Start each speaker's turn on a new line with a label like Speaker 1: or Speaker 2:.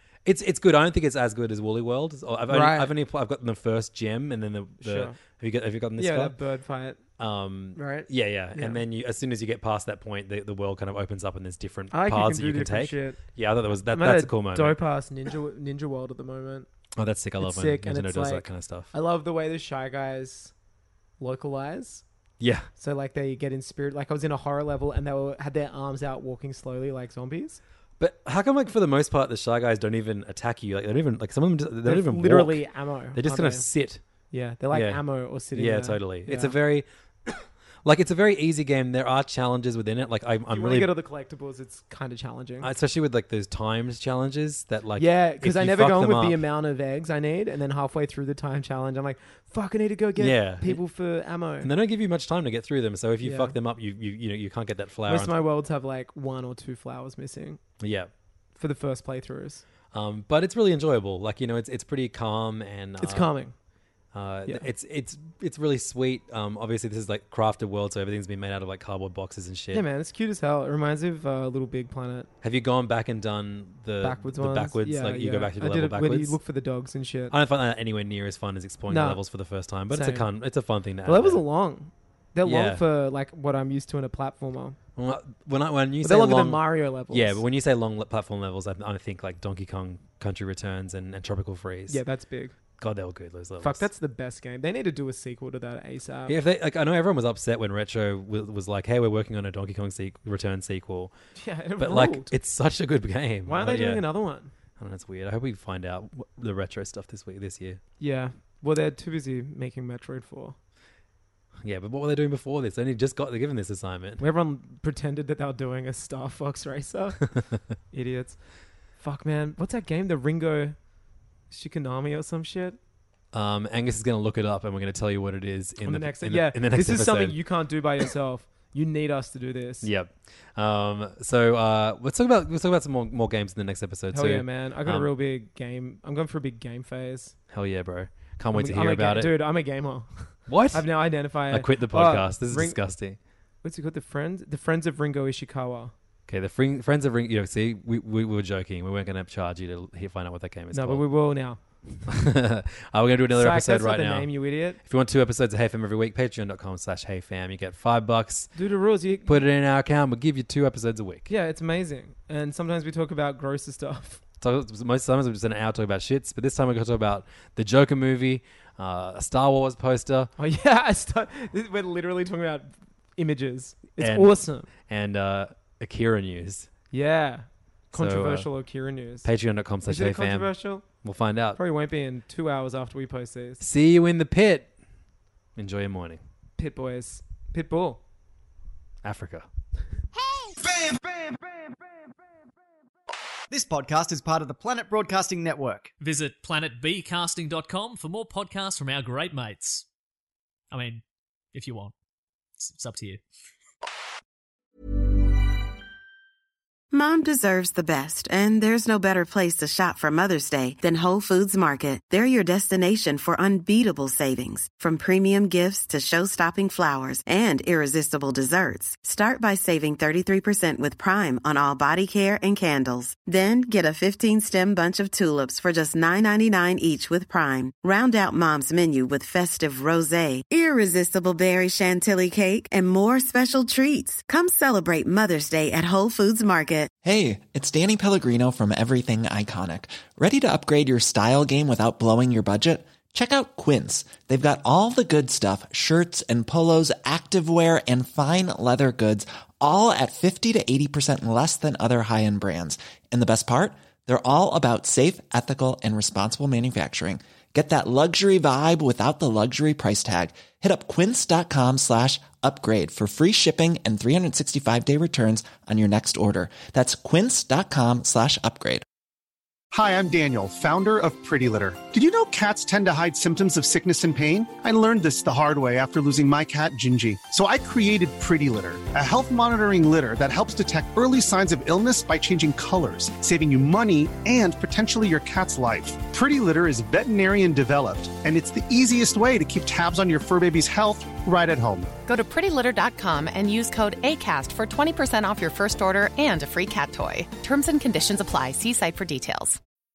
Speaker 1: It's it's good. I don't think it's as good as Woolly World. It's- I've only,
Speaker 2: Right.
Speaker 1: I've only pl- I've gotten the first gem, and then the, the
Speaker 2: Sure.
Speaker 1: have you got have you gotten this
Speaker 2: Yeah,
Speaker 1: far?
Speaker 2: that bird fight.
Speaker 1: Um,
Speaker 2: Right?
Speaker 1: Yeah, yeah,
Speaker 2: Yeah.
Speaker 1: And then you, as soon as you get past that point, the, the world kind of opens up and there's different
Speaker 2: I like you
Speaker 1: paths
Speaker 2: can
Speaker 1: that you
Speaker 2: do
Speaker 1: can
Speaker 2: different
Speaker 1: take.
Speaker 2: shit.
Speaker 1: Yeah, I thought that was that,
Speaker 2: I'm at
Speaker 1: that's a cool moment.
Speaker 2: Dope ass Ninja Ninja World at the moment.
Speaker 1: Oh, that's sick. I love
Speaker 2: It's
Speaker 1: when
Speaker 2: sick, and
Speaker 1: Nintendo
Speaker 2: it's
Speaker 1: does
Speaker 2: like
Speaker 1: that kind of stuff.
Speaker 2: I love the way the Shy Guys localize.
Speaker 1: yeah,
Speaker 2: So like they get in spirit. Like I was in a horror level and they were had their arms out walking slowly like zombies.
Speaker 1: but how come like for the most part the shy guys don't even attack you? Like they don't even like some of them just, they don't even walk.
Speaker 2: literally ammo.
Speaker 1: They just
Speaker 2: aren't
Speaker 1: kind of
Speaker 2: they?
Speaker 1: sit.
Speaker 2: yeah. They're like
Speaker 1: yeah.
Speaker 2: ammo or sitting.
Speaker 1: Yeah,
Speaker 2: there.
Speaker 1: totally. It's a
Speaker 2: Yeah.
Speaker 1: very. Like it's a very easy game. There are challenges within it. Like I'm, I'm really
Speaker 2: you really good at the collectibles. It's kind of challenging.
Speaker 1: especially with like those times challenges that like
Speaker 2: yeah, because
Speaker 1: if
Speaker 2: I
Speaker 1: you
Speaker 2: never
Speaker 1: fuck
Speaker 2: go on
Speaker 1: them
Speaker 2: with
Speaker 1: up-
Speaker 2: the amount of eggs I need, and then halfway through the time challenge, I'm like, "Fuck, I need to go get
Speaker 1: Yeah.
Speaker 2: people for ammo."
Speaker 1: and they don't give you much time to get through them. So if you
Speaker 2: Yeah.
Speaker 1: fuck them up, you you you know you can't get that flower.
Speaker 2: Most of
Speaker 1: onto-
Speaker 2: my worlds have like one or two flowers missing
Speaker 1: yeah.
Speaker 2: for the first playthroughs.
Speaker 1: Um, but it's really enjoyable. Like you know, it's it's pretty calm and uh,
Speaker 2: It's calming.
Speaker 1: Uh,
Speaker 2: Yeah.
Speaker 1: th- It's it's it's really sweet. Um, obviously, this is like crafted world, so everything's been made out of like cardboard boxes and shit.
Speaker 2: Yeah, man, it's cute as hell. It reminds me of uh, Little Big Planet
Speaker 1: Have you gone back and done the
Speaker 2: backwards
Speaker 1: the
Speaker 2: ones.
Speaker 1: backwards,
Speaker 2: Yeah,
Speaker 1: like you go
Speaker 2: yeah.
Speaker 1: back to the
Speaker 2: I
Speaker 1: level
Speaker 2: did it Where you
Speaker 1: backwards?
Speaker 2: look for the dogs and shit.
Speaker 1: I don't find that anywhere near as fun as exploring the
Speaker 2: No.
Speaker 1: levels for the first time, but it's
Speaker 2: Same.
Speaker 1: a con- it's a fun thing to
Speaker 2: The
Speaker 1: add
Speaker 2: levels
Speaker 1: there.
Speaker 2: are long. They're
Speaker 1: uh, Yeah.
Speaker 2: long for like what I'm used to in a platformer.
Speaker 1: When I- when I when you
Speaker 2: But
Speaker 1: say
Speaker 2: they're longer
Speaker 1: long,
Speaker 2: than Mario levels.
Speaker 1: yeah, but when you say long le- platform levels, I, I think like Donkey Kong Country Returns and, and Tropical Freeze.
Speaker 2: Yeah, that's big.
Speaker 1: God, they were good those levels.
Speaker 2: Fuck, that's the best game. They need to do a sequel to that ASAP.
Speaker 1: Yeah, if they like, I know everyone was upset when Retro was, was like, "Hey, we're working on a Donkey Kong sequ- Return sequel,"
Speaker 2: Yeah, it
Speaker 1: but like,
Speaker 2: ruled.
Speaker 1: it's such a good game.
Speaker 2: Why aren't
Speaker 1: Like,
Speaker 2: they doing
Speaker 1: yeah.
Speaker 2: another one?
Speaker 1: I don't know, it's weird. I hope we find out wh- the retro stuff this week, this year.
Speaker 2: Yeah. Well, they're too busy making Metroid 4.
Speaker 1: Yeah, but what were they doing before this? They only just got given this assignment.
Speaker 2: Everyone pretended that they were doing a Star Fox racer. Idiots. Fuck, man. What's that game? The Ringo Shikanami or some shit?
Speaker 1: Um, Angus is going to look it up, and we're going to tell you what it is in
Speaker 2: On the, next,
Speaker 1: in
Speaker 2: yeah.
Speaker 1: in the next
Speaker 2: this is something
Speaker 1: episode.
Speaker 2: you can't do by yourself. you need us to do this.
Speaker 1: Yep. Um, so uh, let's talk about let's talk about some more, more games in the next episode.
Speaker 2: Hell
Speaker 1: too.
Speaker 2: yeah, man. I got
Speaker 1: Um,
Speaker 2: a real big game. I'm going for a big game phase.
Speaker 1: Hell yeah, bro! Can't wait
Speaker 2: I'm
Speaker 1: to
Speaker 2: a- I'm
Speaker 1: hear
Speaker 2: a
Speaker 1: about
Speaker 2: ga-
Speaker 1: it.
Speaker 2: Dude, I'm a gamer.
Speaker 1: What?
Speaker 2: I've now identified.
Speaker 1: I quit the
Speaker 2: Oh,
Speaker 1: podcast. this is
Speaker 2: Ring-
Speaker 1: disgusting.
Speaker 2: What's it called? The Friends? The Friends of Ringo Ishikawa.
Speaker 1: Okay, the fring- friends of Ring. You know, see, we, we, we were joking. We weren't going to charge you to he- find out what that game is.
Speaker 2: no, but
Speaker 1: called.
Speaker 2: we will now.
Speaker 1: uh, we're going to do another
Speaker 2: Psych,
Speaker 1: episode
Speaker 2: that's not
Speaker 1: right
Speaker 2: the
Speaker 1: now.
Speaker 2: name, you idiot.
Speaker 1: If you want two episodes of Hey Fam every week, patreon.com slash Hey Fam. You get five bucks.
Speaker 2: Do the rules. You,
Speaker 1: Put it in our account. We'll give you two episodes a week.
Speaker 2: yeah, it's amazing. And sometimes we talk about grosser stuff.
Speaker 1: So most times we spend an hour talking about shits, but this time we're going to talk about the Joker movie, uh, a Star Wars poster,
Speaker 2: Oh yeah, I start, we're literally talking about images. It's
Speaker 1: And-
Speaker 2: awesome.
Speaker 1: and uh, Akira news.
Speaker 2: Yeah,
Speaker 1: So, uh,
Speaker 2: controversial Okira news.
Speaker 1: Patreon.com slash
Speaker 2: Is
Speaker 1: Hey
Speaker 2: it
Speaker 1: Fam.
Speaker 2: controversial?
Speaker 1: We'll find out.
Speaker 2: Probably won't be in two hours after we post these.
Speaker 1: See you in the pit. Enjoy your morning.
Speaker 2: Pit boys, pit bull.
Speaker 1: Africa.
Speaker 3: This podcast is part of the Planet Broadcasting Network.
Speaker 4: Visit planetbcasting.com for more podcasts from our great mates. I mean, if you want, it's, it's up to you.
Speaker 5: Mom deserves the best, and there's no better place to shop for Mother's Day than Whole Foods Market. They're your destination for unbeatable savings, from premium gifts to show-stopping flowers and irresistible desserts. Start by saving 33% with Prime on all body care and candles. Then get a 15-stem bunch of tulips for just $9.99 each with Prime. Round out Mom's menu with festive rosé, irresistible berry chantilly cake, and more special treats. Come celebrate Mother's Day at Whole Foods Market.
Speaker 6: Hey, it's Danny Pellegrino from Everything Iconic. Ready to upgrade your style game without blowing your budget? Check out Quince. They've got all the good stuff shirts and polos, activewear, and fine leather goods, all at 50 to 80% less than other high end brands. And the best part? They're all about safe, ethical, and responsible manufacturing. Get that luxury vibe without the luxury price tag. Hit up quince.com slash upgrade for free shipping and 365 day returns on your next order. That's quince.com slash upgrade.
Speaker 7: Hi, I'm Daniel, founder of Pretty Litter. Did you know cats tend to hide symptoms of sickness and pain? I learned this the hard way after losing my cat, Gingy. So I created Pretty Litter, a health monitoring litter that helps detect early signs of illness by changing colors, saving you money and potentially your cat's life. Pretty Litter is veterinarian developed, and it's the easiest way to keep tabs on your fur baby's health right at home.
Speaker 8: Go to prettylitter.com and use code ACAST for 20% off your first order and a free cat toy. Terms and conditions apply. See site for details.